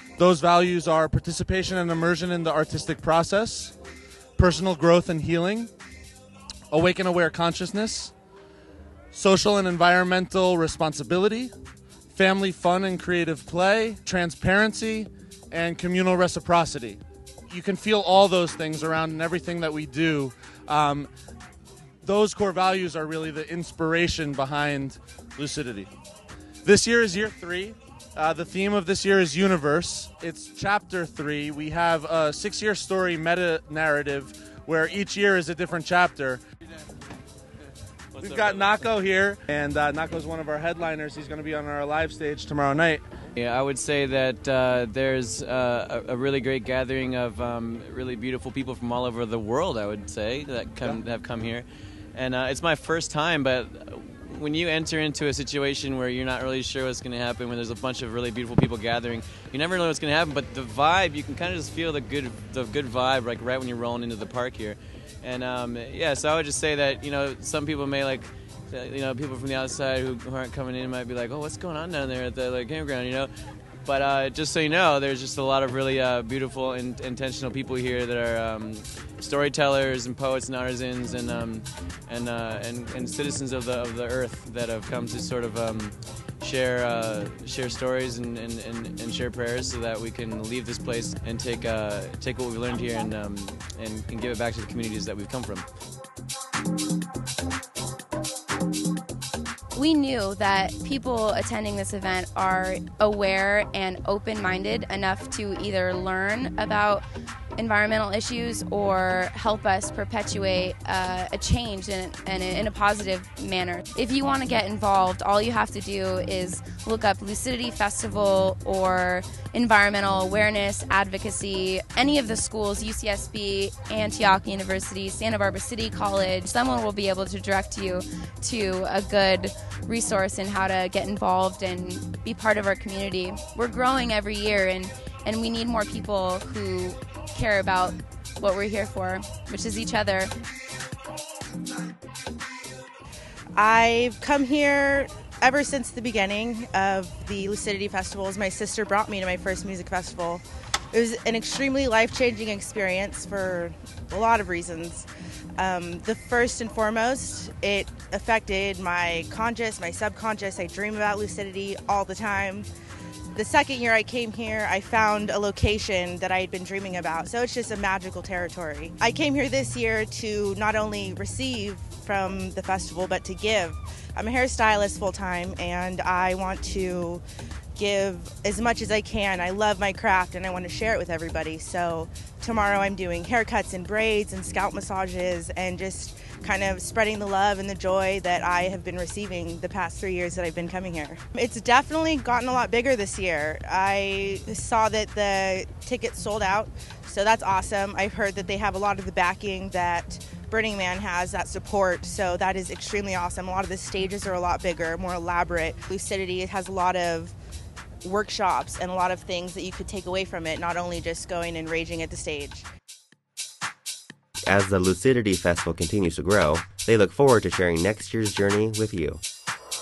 Those values are participation and immersion in the artistic process, personal growth and healing, awaken aware consciousness, social and environmental responsibility, family fun and creative play, transparency, and communal reciprocity. You can feel all those things around in everything that we do. Um, those core values are really the inspiration behind lucidity. This year is year three. Uh, the theme of this year is universe. It's chapter three. We have a six year story meta narrative where each year is a different chapter. We've got Nako here, and uh, Nako's one of our headliners. He's going to be on our live stage tomorrow night. Yeah, I would say that uh, there's uh, a, a really great gathering of um, really beautiful people from all over the world. I would say that come Yeah. have come here, and uh, it's my first time. But when you enter into a situation where you're not really sure what's going to happen, when there's a bunch of really beautiful people gathering, you never know what's going to happen. But the vibe, you can kind of just feel the good the good vibe, like right when you're rolling into the park here. And um, yeah, so I would just say that you know some people may like you know people from the outside who, who aren't coming in might be like, oh, what's going on down there at the like, campground, you know. But uh, just so you know, there's just a lot of really uh, beautiful and intentional people here that are um, storytellers and poets and artisans and um, and, uh, and and citizens of the of the earth that have come to sort of um, share uh, share stories and, and, and, and share prayers so that we can leave this place and take uh, take what we've learned here and, um, and and give it back to the communities that we've come from. We knew that people attending this event are aware and open minded enough to either learn about environmental issues or help us perpetuate uh, a change in, in, a, in a positive manner. If you want to get involved, all you have to do is look up Lucidity Festival or environmental awareness, advocacy, any of the schools, UCSB, Antioch University, Santa Barbara City College. Someone will be able to direct you to a good resource in how to get involved and be part of our community. We're growing every year and, and we need more people who care about what we're here for, which is each other. I've come here ever since the beginning of the Lucidity Festivals. My sister brought me to my first music festival. It was an extremely life changing experience for a lot of reasons. Um, the first and foremost, it affected my conscious, my subconscious. I dream about lucidity all the time. The second year I came here, I found a location that I had been dreaming about. So it's just a magical territory. I came here this year to not only receive from the festival, but to give. I'm a hairstylist full time, and I want to give as much as I can. I love my craft and I want to share it with everybody. So tomorrow I'm doing haircuts and braids and scalp massages and just kind of spreading the love and the joy that I have been receiving the past three years that I've been coming here. It's definitely gotten a lot bigger this year. I saw that the tickets sold out, so that's awesome. I've heard that they have a lot of the backing that Burning Man has, that support, so that is extremely awesome. A lot of the stages are a lot bigger, more elaborate. Lucidity has a lot of workshops and a lot of things that you could take away from it, not only just going and raging at the stage. As the Lucidity Festival continues to grow, they look forward to sharing next year's journey with you.